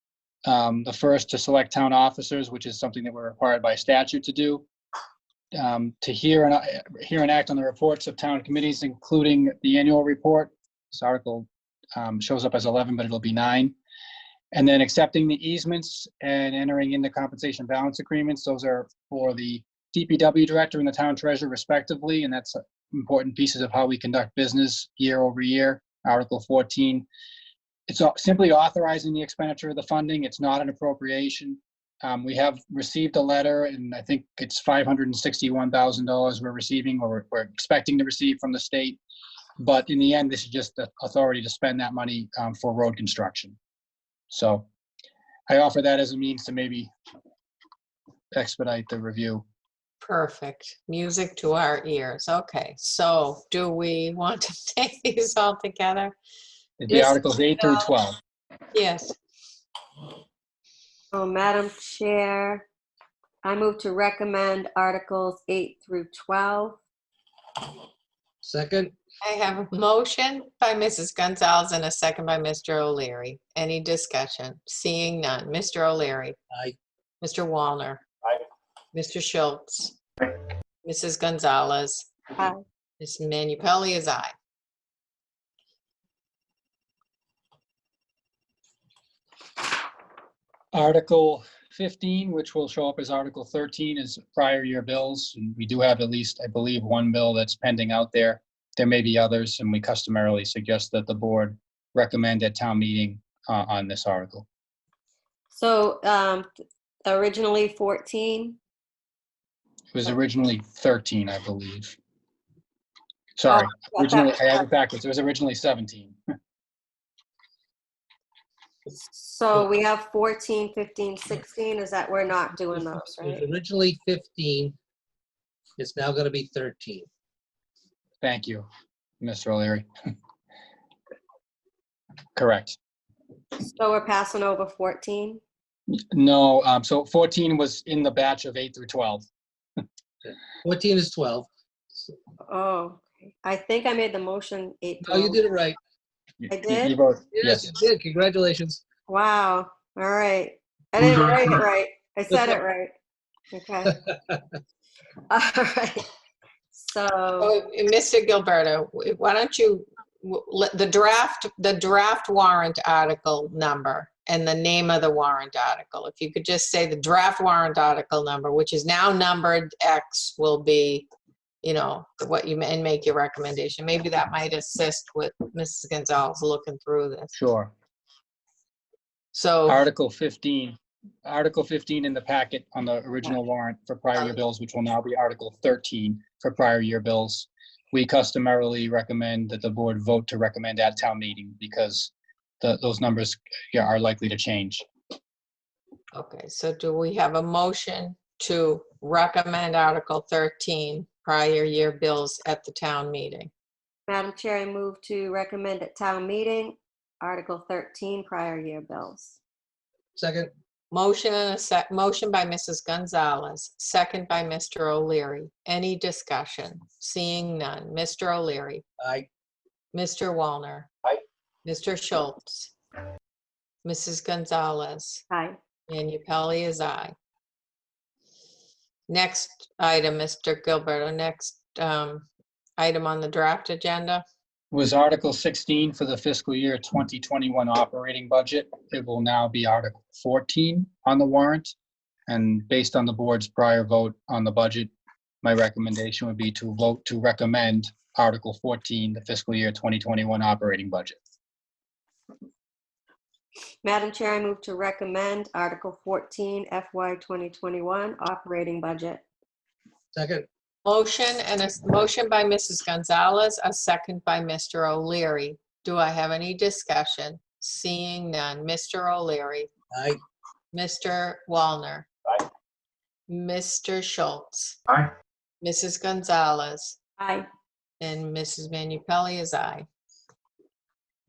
Um, The first to select town officers, which is something that we're required by statute to do. Um, To hear and, hear and act on the reports of town committees, including the annual report. This article um, shows up as 11, but it'll be nine. And then accepting the easements and entering into compensation balance agreements. Those are for the DPW director and the town treasurer respectively, and that's uh, important pieces of how we conduct business year over year. Article 14. It's au- simply authorizing the expenditure of the funding. It's not an appropriation. Um, We have received a letter, and I think it's $561,000 we're receiving or we're- we're expecting to receive from the state. But in the end, this is just the authority to spend that money um, for road construction. So I offer that as a means to maybe expedite the review. Perfect. Music to our ears. Okay, so do we want to take these all together? It'd be Yes. Articles 8 through 12. Yes, So, Madam Chair, I move to recommend Articles 8 through 12. Second, I have a motion by Mrs. Gonzalez and a second by Mr. O'Leary. Any discussion? Seeing none. Mr. O'Leary. Aye. Mr. Wallner. Mr. Schultz. Mrs. Gonzalez. Aye. Ms. Manu Pelley is aye. Article 15, which will show up as Article 13, is prior year bills. and We do have at least, I believe, one bill that's pending out there. There may be others, and we customarily suggest that the board recommend at town meeting uh, on this article. So um, originally 14, It was originally 13, I believe. Sorry, I thought- originally, I have it backwards. It was originally 17. so we have 14, 15, 16, is that we're not doing those, it was right? originally 15, it's now going to be 13. Thank you, Mr. O'Leary. Correct. So we're passing over 14? No, um, so 14 was in the batch of 8 through 12. 14 is 12. Oh, I think I made the motion 8. Oh, you did it right. You- I you- did? You vote, Yes, yes. you did. Congratulations. Wow, all right. I didn't write it right. I said it right. Okay. All right. So, Oh, Mr. Gilberto, why don't you, w- let- the draft, the draft warrant article number and the name of the warrant article, if you could just say the draft warrant article number, which is now numbered X, will be, you know, what you, ma- and make your recommendation. Maybe that might assist with Mrs. Gonzalez looking through this. Sure. So, Article 15, Article 15 in the packet on the original warrant for prior year bills, which will now be Article 13 for prior year bills. We customarily recommend that the board vote to recommend at town meeting because the, those numbers yeah, are likely to change. okay, so do we have a motion to recommend Article 13, prior year bills at the town meeting? Madam Chair, I move to recommend at town meeting, Article 13, prior year bills. Second, Motion and a sec, motion by Mrs. Gonzalez, second by Mr. O'Leary. Any discussion? Seeing none. Mr. O'Leary, aye. Mr. Wallner. Aye. Mr. Schultz. Mrs. Gonzalez, Aye. and Pelley is aye. Next item, Mr. Gilberto, next um, item on the draft agenda. Was Article 16 for the fiscal year 2021 operating budget. It will now be Article 14 on the warrant. And based on the board's prior vote on the budget, my recommendation would be to vote to recommend Article 14, the fiscal year 2021 operating budget. Madam Chair, I move to recommend Article 14, FY 2021, operating budget. Second, Motion and a, s- motion by Mrs. Gonzalez, a second by Mr. O'Leary. Do I have any discussion? Seeing none. Mr. O'Leary, aye. Mr. Wallner. Aye. Mr. Schultz. Aye. Mrs. Gonzalez Aye. and Mrs. Manu Pelley is aye.